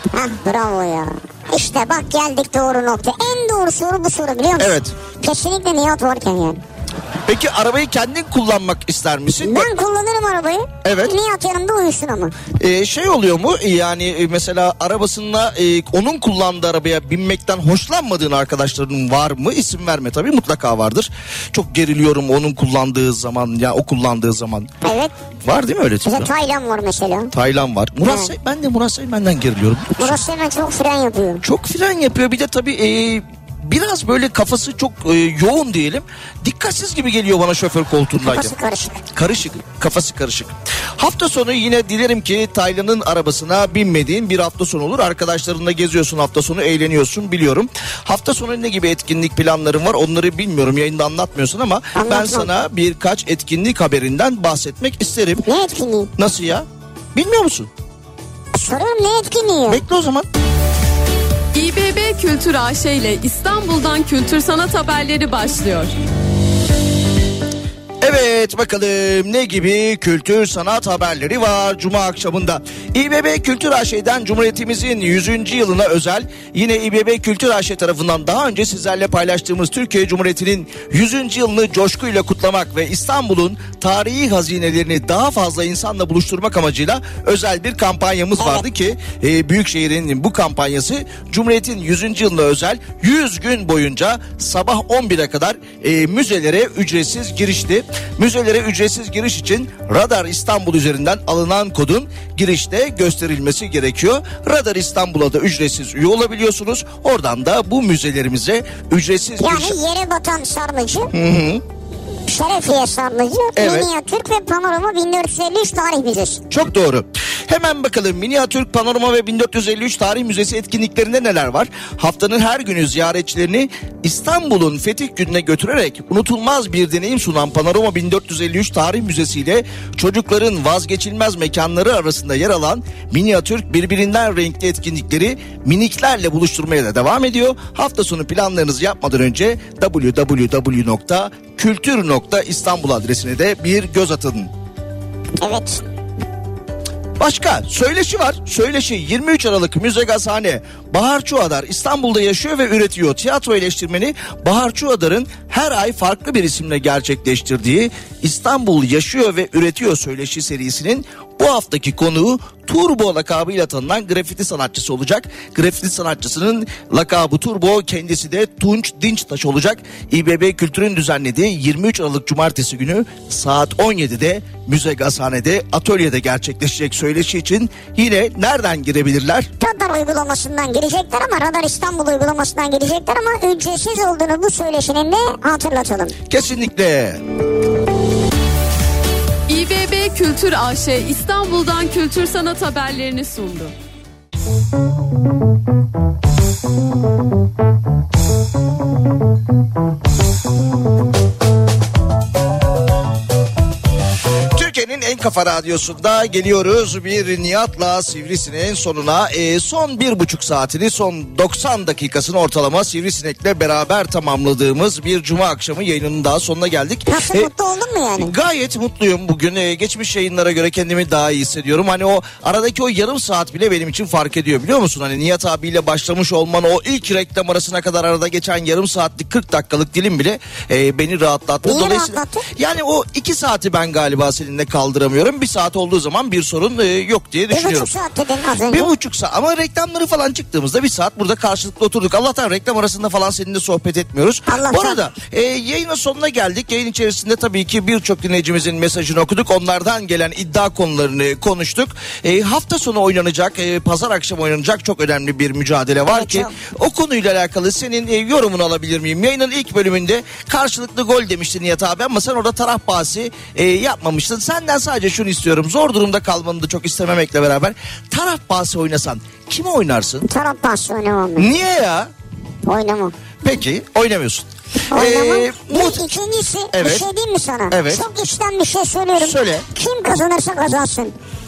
Hah bravo ya. İşte bak geldik doğru nokta. En doğru soru bu soru biliyor musun? Evet. Kesinlikle Nihat varken yani. Peki arabayı kendin kullanmak ister misin? Ben kullanırım arabayı. Evet. Nihat yanımda uyusun ama. E, şey oluyor mu yani e, mesela arabasında e, onun kullandığı arabaya binmekten hoşlanmadığın arkadaşların var mı? İsim verme tabii mutlaka vardır. Çok geriliyorum onun kullandığı zaman ya o kullandığı zaman. Evet. Var değil mi öyle Bize tipler? Taylan var mesela. Taylan var. Murat Evet. Sey- ben de Murat Seymen'den geriliyorum. Burası hemen çok fren yapıyor. Çok fren yapıyor. Bir de tabii e, biraz böyle kafası çok e, yoğun diyelim. Dikkatsiz gibi geliyor bana şoför koltuğundayken. Kafası karışık. Karışık, kafası karışık. Hafta sonu yine dilerim ki Taylan'ın arabasına binmediğin bir hafta sonu olur. Arkadaşlarınla geziyorsun hafta sonu, eğleniyorsun biliyorum. Hafta sonu ne gibi etkinlik planların var onları bilmiyorum. Yayında anlatmıyorsun ama ben Anlatmam. sana birkaç etkinlik haberinden bahsetmek isterim. Ne etkinliği? Nasıl ya? Bilmiyor musun? Soruyorum ne etkinliği? ya? Bekle o zaman. İBB Kültür AŞ ile İstanbul'dan kültür sanat haberleri başlıyor. Evet bakalım ne gibi kültür sanat haberleri var Cuma akşamında. İBB Kültür AŞ'den Cumhuriyetimizin 100. yılına özel yine İBB Kültür AŞ tarafından daha önce sizlerle paylaştığımız Türkiye Cumhuriyeti'nin 100. yılını coşkuyla kutlamak ve İstanbul'un tarihi hazinelerini daha fazla insanla buluşturmak amacıyla özel bir kampanyamız vardı ki e, Büyükşehir'in bu kampanyası Cumhuriyet'in 100. yılına özel 100 gün boyunca sabah 11'e kadar e, müzelere ücretsiz girişti. Müzelere ücretsiz giriş için Radar İstanbul üzerinden alınan kodun girişte gösterilmesi gerekiyor. Radar İstanbul'a da ücretsiz üye olabiliyorsunuz. Oradan da bu müzelerimize ücretsiz giriş... Yani yere batan sarnıcı. Şerefiye sarnıcı. Evet. Miniatür ve panorama 1453 tarih müzesi. Çok doğru. Hemen bakalım Miniatürk Panorama ve 1453 Tarih Müzesi etkinliklerinde neler var? Haftanın her günü ziyaretçilerini İstanbul'un fetih gününe götürerek unutulmaz bir deneyim sunan Panorama 1453 Tarih Müzesi ile çocukların vazgeçilmez mekanları arasında yer alan Miniatürk birbirinden renkli etkinlikleri miniklerle buluşturmaya da devam ediyor. Hafta sonu planlarınızı yapmadan önce www.kültür.istanbul adresine de bir göz atın. Evet. Başka söyleşi var. Söyleşi 23 Aralık Müze Gazhane. Bahar Çuadar İstanbul'da yaşıyor ve üretiyor. Tiyatro eleştirmeni Bahar Çuadar'ın her ay farklı bir isimle gerçekleştirdiği İstanbul Yaşıyor ve Üretiyor söyleşi serisinin bu haftaki konuğu Turbo lakabıyla tanınan grafiti sanatçısı olacak. Grafiti sanatçısının lakabı Turbo kendisi de Tunç Dinçtaş olacak. İBB Kültür'ün düzenlediği 23 Aralık Cumartesi günü saat 17'de Müze Gazhane'de atölyede gerçekleşecek söyleşi için yine nereden girebilirler? Radar uygulamasından girecekler ama Radar İstanbul uygulamasından girecekler ama ücretsiz olduğunu bu söyleşinin de hatırlatalım. Kesinlikle. İBB Kültür AŞ İstanbul'dan kültür sanat haberlerini sundu. Türkiye'nin en kafa radyosunda geliyoruz bir Nihat'la Sivrisinek'in sonuna. Ee, son bir buçuk saatini son 90 dakikasını ortalama Sivrisinek'le beraber tamamladığımız bir cuma akşamı yayınının daha sonuna geldik. Nasıl Ee, mutlu oldun mu yani? Gayet mutluyum bugün. Ee, geçmiş yayınlara göre kendimi daha iyi hissediyorum. Hani o aradaki o yarım saat bile benim için fark ediyor biliyor musun? Hani Nihat abiyle başlamış olman o ilk reklam arasına kadar arada geçen yarım saatlik 40 dakikalık dilim bile e, beni rahatlattı. Niye Dolayısıyla- rahatlattı? Yani o iki saati ben galiba seninle kaldıramıyorum. Bir saat olduğu zaman bir sorun e, yok diye Bir düşünüyorum. buçuk saat dedin az önce. Bir buçuk saat ama reklamları falan çıktığımızda bir saat burada karşılıklı oturduk. Allah'tan reklam arasında falan seninle sohbet etmiyoruz. Allah'tan. Bu arada e, yayının sonuna geldik. Yayın içerisinde tabii ki birçok dinleyicimizin mesajını okuduk. Onlardan gelen iddia konularını konuştuk. E, hafta sonu oynanacak, e, pazar akşamı oynanacak çok önemli bir mücadele var Evet, ki. çok. O konuyla alakalı senin e, yorumunu alabilir miyim? Yayının ilk bölümünde karşılıklı gol demişti Nihat abi ama sen orada taraf bahsi e, yapmamıştın. Senden sadece şunu istiyorum. Zor durumda kalmanı da çok istememekle beraber taraf bahsi oynasan kime oynarsın? Tarap bahsi oynamam ben. Niye ya? Oynamam. Peki oynamıyorsun. Oynamam. Ee, Bir mut- ikincisi bir Evet. şey diyeyim mi sana? Evet. Çok içten bir şey söylüyorum. Söyle. Kim kazanırsa kazansın.